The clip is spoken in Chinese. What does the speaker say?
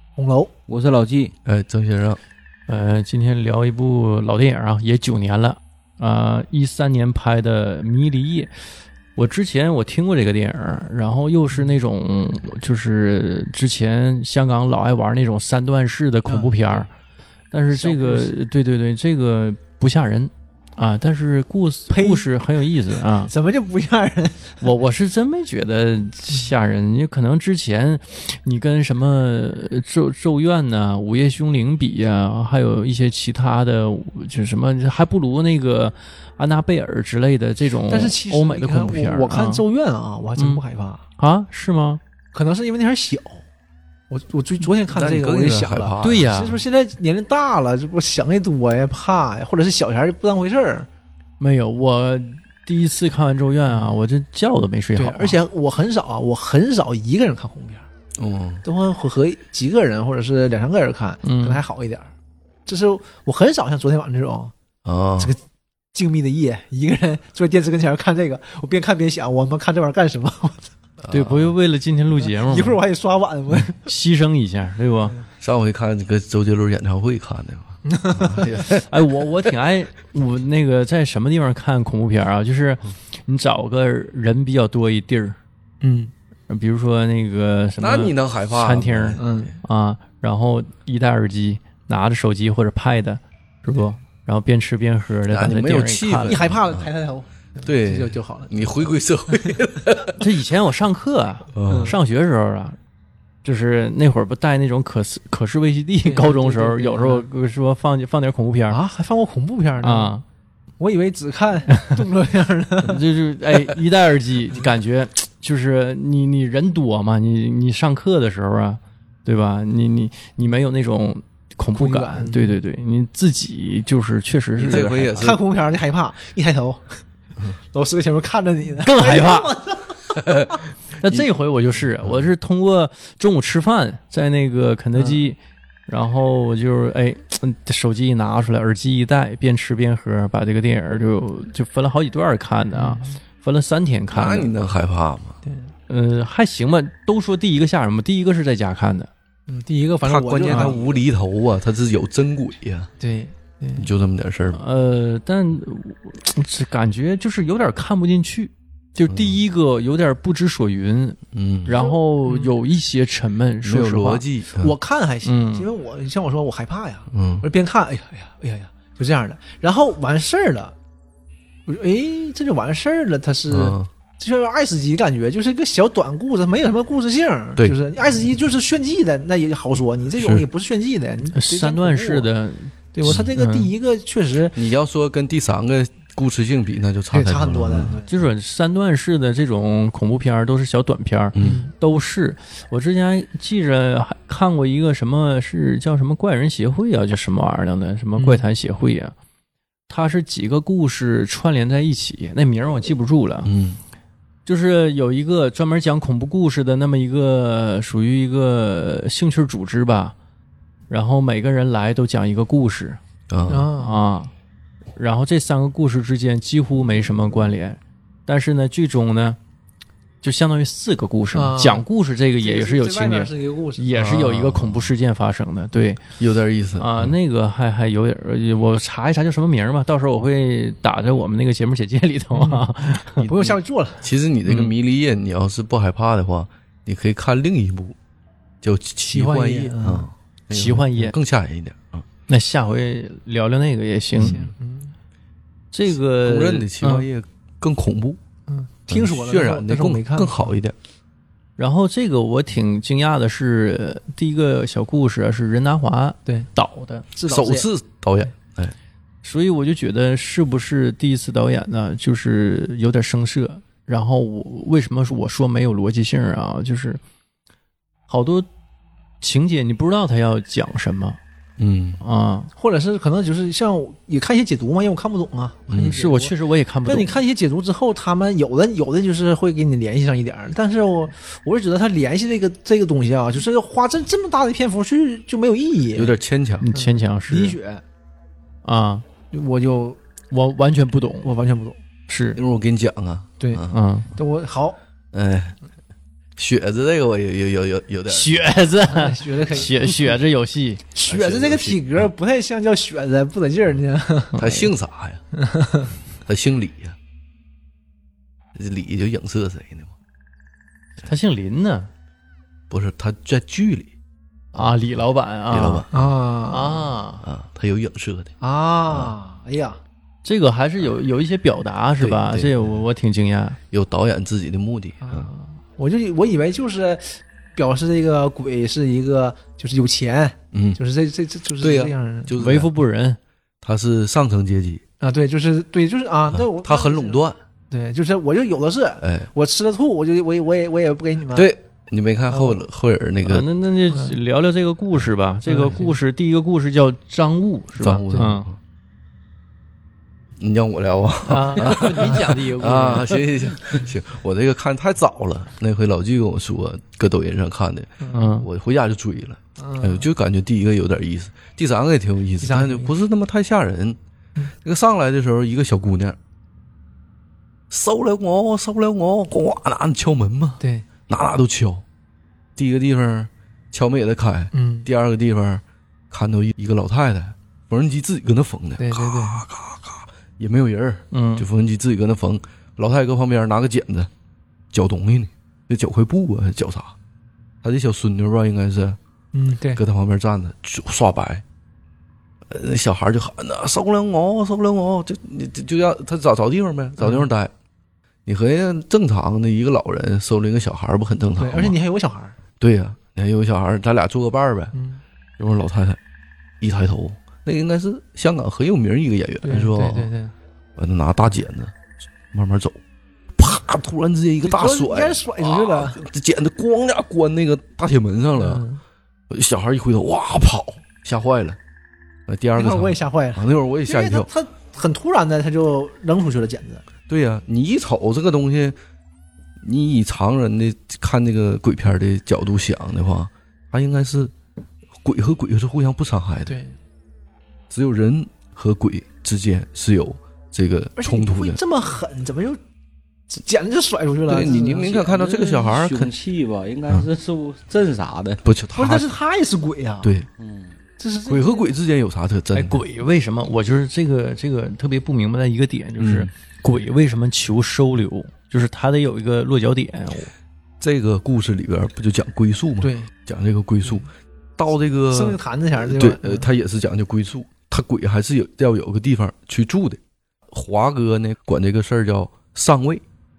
红楼我是老纪，哎，曾先生，呃，今天聊一部老电影啊，也九年了啊，一、三年拍的《迷离夜》。我之前我听过这个电影，然后又是那种就是之前香港老爱玩那种三段式的恐怖片儿，但是这嗯小个对对对，这个不吓人啊，但是故事呸故事很有意思啊。怎么就不吓人？ 我我是真没觉得吓人，也可能之前你跟什么呃咒咒怨呐、午夜凶铃比呀、还有一些其他的，就是什么还不如那个安娜贝尔之类的这种但是其实欧美你的看恐怖片儿我我看啊《咒怨》啊，我还真不害怕，啊，是吗？可能是因为那会儿小。我我最昨天看那这你个更我就应该想害了，怕对呀是不是现在年龄大了，这不想的多呀，怕呀，或者是小孩儿就不当回事儿。没有，我第一次看完《咒怨》啊，我这觉都没睡对好啊、，而且我很少啊，我很少一个人看恐怖片儿，嗯，都会和和几个人或者是两三个人看，可能嗯还好一点儿。这是我很少像昨天晚上这种啊，这个静谧的夜，一个人坐在电视跟前儿看这个，我边看边想，我们看这玩意儿干什么？对，不就为了今天录节目吗， 一会儿我还得刷碗，我牺牲一下，对不？上回看那个周杰伦演唱会看的嘛， 哎，我我挺爱我那个在什么地方看恐怖片啊？就是你找个人比较多一地儿，嗯比如说那个什么，那你能害怕吗？餐厅嗯，啊，然后一戴耳机，拿着手机或者 Pad，是不？然后边吃边喝那的，把你这没有电影气看氛了啊你害怕了，抬抬头，这就对，就好了。你回归社 会，这以前我上课啊，嗯上学时候啊，就是那会儿不带那种可视可视 VCD，对高中时候对对对有时候说放放点恐怖片儿啊，还放过恐怖片呢？啊，我以为 只看动作片呢。 就是哎，一戴耳机，感觉就是你你人多嘛，你你上课的时候啊，对吧？你你你没有那种恐怖恐惧感，感对对对，你自己就是确实是你这回也是嗯看恐怖片就害怕，一抬头，老师在前面看着你呢。更害怕。哎那这回我就是，我是通过中午吃饭在那个肯德基，然后我就是哎，嗯手机一拿出来，耳机一戴，边吃边喝，把这个电影就就分了好几段看的啊，分了三天嗯看那的。啊你能害怕吗？嗯，还行吧。都说第一个吓人嘛，第一个是在家看的。嗯，第一个反他正我关键他他无厘头啊，他是有真鬼呀，对，你就这么点事儿吗？呃，但我这感觉就是有点看不进去，就第一个有点不知所云，嗯，然后有一些沉闷。没说有实逻话，辑，我看还行，嗯因为我像我说我害怕呀，嗯我就边看，哎呀哎呀哎呀呀，就这样的。然后完事儿了，我说哎，这就完事儿了，他是。嗯，就是爱死机感觉，就是一个小短故事，没有什么故事性。对就是爱死机就是炫技的，那也好说。你这种是也不是炫技的，你三段式。的，对我他这个嗯第一个确实你要说跟第三个故事性比，那就差对太差很多的了。，就是三段式的这种恐怖片儿都是小短片儿，嗯，都是我之前还记着还看过一个什么是叫什么怪人协会啊，叫什么玩意儿的，什么怪谈协会啊，它是几个故事串联在一起，那名儿我记不住了，嗯，就是有一个专门讲恐怖故事的那么一个属于一个兴趣组织吧，然后每个人来都讲一个故事对啊，啊，啊，然后这三个故事之间几乎没什么关联，但是呢，剧中呢就相当于四个故事嘛，啊讲故事这个也是有这情外节面，是一个故事，也是有一个恐怖事件发生的，对有点意思啊，那个还还有点儿，我查一查叫什么名儿吧，到时候我会打在我们那个节目简介里头啊。你不用下去做了。其实你这个嗯迷离夜，你要是不害怕的话，你可以看另一部，叫《奇幻夜夜》嗯啊，那个奇幻夜更吓人一点啊。那下回聊聊那个也行。嗯，这个公认的《奇幻夜》更恐怖，呃嗯嗯听说了，渲染的但是我更没看更。好一点。嗯然后这个我挺惊讶的是，呃第一个小故事啊是任达华对导的，自导首自演次导演，哎，所以我就觉得是不是第一次导演呢，就是有点生涩。然后我为什么我说没有逻辑性啊？就是好多情节你不知道他要讲什么嗯，啊。或者是可能就是像我也看一些解读嘛，因为我看不懂啊。嗯看一些解读是我确实我也看不但懂。你看一些解读之后，他们有的有的就是会给你联系上一点儿，但是我我是觉得他联系这个这个东西啊，就是花这这么大的篇幅去就没有意义，有点牵强。你牵强李是雪，啊，我就我完全不懂。我完全不懂。是一会儿我给你讲啊，对啊嗯，但我好，哎，雪子这个我有有有有有点儿雪 子，雪子可以，雪雪子有戏，雪子这个体嗯格不太像叫雪子，不得劲儿呢。他姓啥 呀？他姓李呀、这李就影射谁呢嘛？他姓林呢不是，他在剧里，啊，李老板啊，李老板啊啊，啊，他有影射的。啊！哎呀，这个还是有有一些表达是吧？对对这我我挺惊讶，有导演自己的目的啊。我就以我以为就是表示这个鬼是一个就是有钱，嗯，就是这这这就是对呀这样人就是为富不仁，他是上层阶级，啊，对，就是对，就是啊，那我他很垄，断。对，就是我就有的是，啊哎，我吃了吐，我就我也我也我也不给你们，对，你没看后后人那啊嗯个嗯那那就聊聊这个故事吧。这个故事第一个故事叫张悟是吧赃？物嗯的？你让我聊啊？啊，你讲的嗯一个啊，行行行 行，我这个看太早了。那回老纪跟我说，搁抖音上看的，嗯，我回家就追了。哎呦，嗯，就感觉第一个有点意思，第三个也挺有意第思，三个嗯但是不是那么太吓人。这个上来的时候，一个小姑娘，收了我，收了我，呱拿敲门嘛，对，哪哪都敲。第一个地方敲门也得开，嗯，第二个地方看到一一个老太太，缝纫机自己搁那缝的，对对对咔咔咔，也没有人儿，嗯就缝纫机自己搁那缝。老太太搁旁边拿个剪子绞东西呢，就绞块布啊，还是绞啥？她这小孙女吧，应该是。嗯，对，搁他旁边站着，就刷白。呃那小孩就喊呐：“收了我，收了我！”就你就就要他找找地方呗，找地方待。嗯你和人家正常的一个老人收留一个小孩，不很正常对吗，？而且你还有个小孩儿，对呀、你还有个小孩，咱俩做个伴儿呗。嗯，然后老太太一抬头，那个应该是香港很有名一个演对员，是吧？对对对，完了拿大剪子慢慢走，啪！突然之间一个大一下甩，甩出去了啊，这剪子咣一下关那个大铁门上了。嗯小孩一回头，哇，跑，吓坏了。那第二那个会场儿我也吓坏了，啊，那会儿我也因吓为一他跳。他很突然的他就扔出去了，剪子，对呀、你一瞅这个东西，你以常人的看这个鬼片的角度想的话，它应该是鬼和鬼是互相不伤害的，对，只有人和鬼之间是有这个而且冲你突会的。这么狠，怎么就剪子就甩出去了？对你，你这明显看到这个小孩儿凶肯嗯器吧，应该是是不镇啥的。不就他不是，但是他也是鬼呀、，对嗯，这是鬼和鬼之间有啥特征？哎，鬼为什么？我就是这个这个特别不明白的一个点，就是、嗯鬼为什么求收留？就是他得有一个落脚点。这个故事里边不就讲归宿吗？对，讲这个归宿，到这个生命坛子前儿对吧，？呃，他也是讲究归宿，他鬼还是有要有个地方去住的。华哥呢，管这个事儿叫上位。